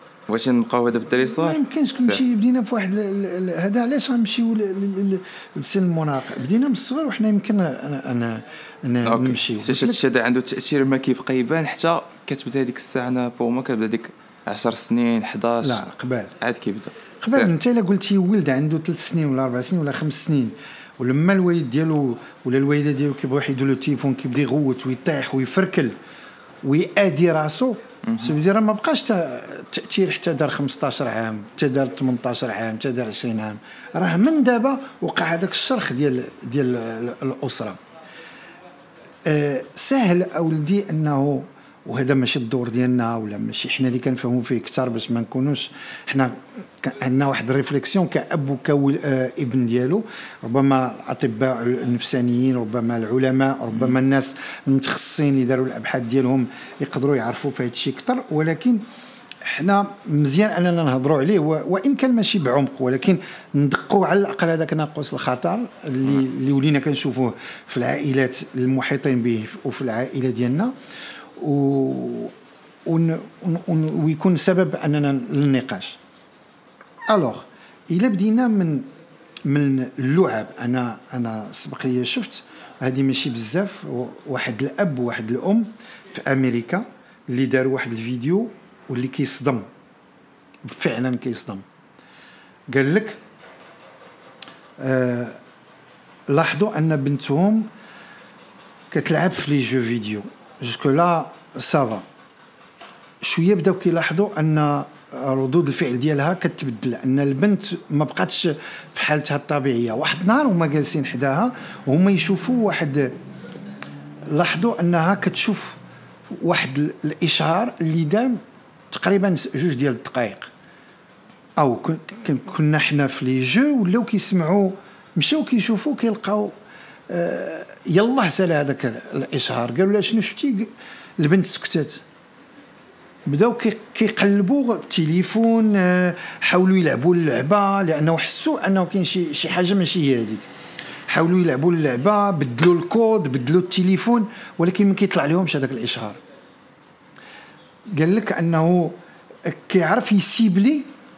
واش نبقاو هذا في الدري الصغير ما يمكنش نمشي بدينا في واحد هذا علاش غنمشيو لسن المراهقة؟ بدينا من الصغر وحنا يمكن أنا أنا, أنا نمشي حتى الشيء هذا عنده تأثير ما كيبقى يبان حتى كتبدا هذيك الساعة أنا بور ما كتبدا ديك 10 سنين 11 لا قبال. عاد كيبدا. قبل انت إلا قلتي ولد عنده 3 سنين ولا 4 سنين ولا 5 سنين. ولما الوالد ديالو ولا الوالدة ديالو كيبغيو يحيدوا له التليفون كيبدأ يغوت ويطيح ويفركل ويأدي راسو. سيدي راه ما بقاش تأثير حتى دار 15 عام حتى دار 18 عام حتى دار 20 عام. راه من دابا وقع هذاك الشرخ ديال ديال الأسرة. أه سهل أولدي أنه وهذا ماشي الدور ديالنا ولا ماشي حنا اللي كنفهموا فيه أكثر باش ما نكونوش حنا عندنا واحد الريفليكسيون كأب وكابن آه ديالو. ربما الأطباء النفسانيين ربما العلماء ربما الناس المتخصصين اللي داروا الأبحاث ديالهم يقدروا يعرفوا في هذا الشيء أكثر. ولكن حنا مزيان أننا نهضروا عليه وإن كان ماشي بعمق ولكن ندقوا على الأقل هذاك ناقص الخطر اللي اللي ولينا كنشوفوه في العائلات المحيطين به وفي العائلة ديالنا. و ويكون سبب اننا للنقاش الوغ الا بدينا من من اللعب أنا أنا سبق لي شفت هذه ماشي بزاف واحد الاب وواحد الام في أمريكا اللي داروا واحد الفيديو واللي كيصدم فعلا كيصدم قال لك آه لاحظوا ان بنتهم كتلعب في لي جو فيديو جوسكو سافا شوية بداو كيلاحظوا ان ردود الفعل ديالها كتبدل أن البنت ما بقاتش في حالتها الطبيعية. واحد النهار هما جالسين حداها وهما يشوفوا واحد لاحظوا أنها كتشوف واحد الإشهار اللي دام تقريبا جوج ديال الدقائق أو كنا حنا في لي جو ولاو كيسمعوا مشاو كيشوفوا كيلقاو آه يلا سال هذاك الاشهار قالوا لها شنو شفتي؟ البنت سكتت. بداو كيقلبوا التليفون آه، حاولوا يلعبوا اللعبة لأنه حسوا أنه كاين شي شي حاجة ماشي هي هذيك. حاولوا يلعبوا اللعبة بدلوا الكود بدلوا التليفون ولكن ما كيطلع لهمش هذاك الاشهار قال لك أنه كيعرف يسيبلي